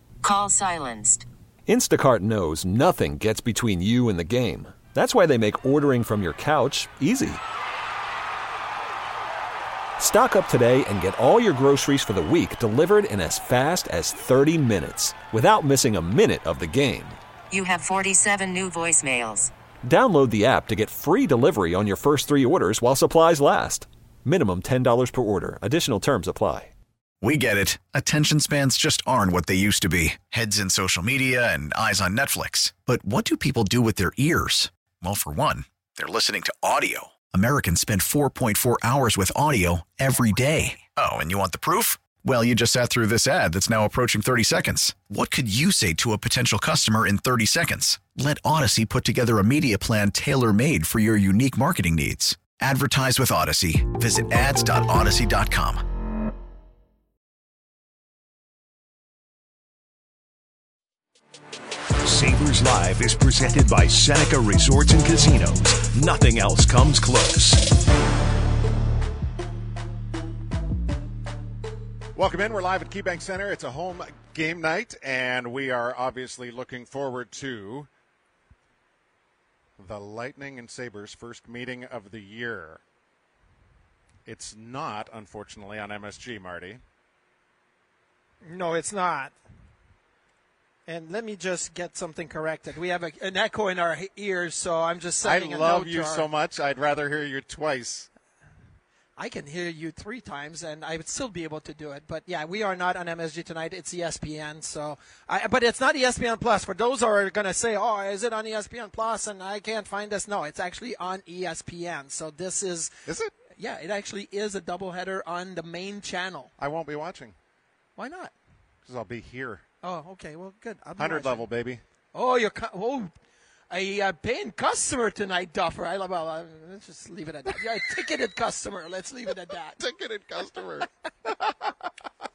Call silenced. Instacart knows nothing gets between you and the game. That's why they make ordering from your couch easy. Stock up today and get all your groceries for the week delivered in as fast as 30 minutes without missing a minute of the game. You have 47 new voicemails. Download the app to get free delivery on your first three orders while supplies last. Minimum $10 per order. Additional terms apply. We get it. Attention spans just aren't what they used to be heads in social media and eyes on Netflix. But what do people do with their ears? Well, for one, they're listening to audio. Americans spend 4.4 hours with audio every day. Oh, and you want the proof? Well, you just sat through this ad that's now approaching 30 seconds. What could you say to a potential customer in 30 seconds? Let Odyssey put together a media plan tailor made for your unique marketing needs. Advertise with Odyssey. Visit ads.odyssey.com. Sabres Live is presented by Seneca Resorts and Casinos. Nothing else comes close. Welcome in. We're live at KeyBank Center. It's a home game night, and we are obviously looking forward to the Lightning and Sabres first meeting of the year. It's not, unfortunately, on MSG, Marty. No, it's not. And let me just get something corrected. We have a, an echo in our ears, so I'm just saying. I love you so much. I'd rather hear you twice. I can hear you three times, and I would still be able to do it. But yeah, we are not on MSG tonight. It's ESPN. So, I, but it's not ESPN Plus. For those who are going to say, "Oh, is it on ESPN Plus?" and I can't find this. No, it's actually on ESPN. So this is. Is it? Yeah, it actually is a doubleheader on the main channel. I won't be watching Why not? because I'll be here. Oh, okay. Well, good. 100 level, baby. Oh, you're cu- oh, a uh, paying customer tonight, Duffer. I love. Well, uh, let's just leave it at that. You're a ticketed customer. Let's leave it at that. Ticketed customer.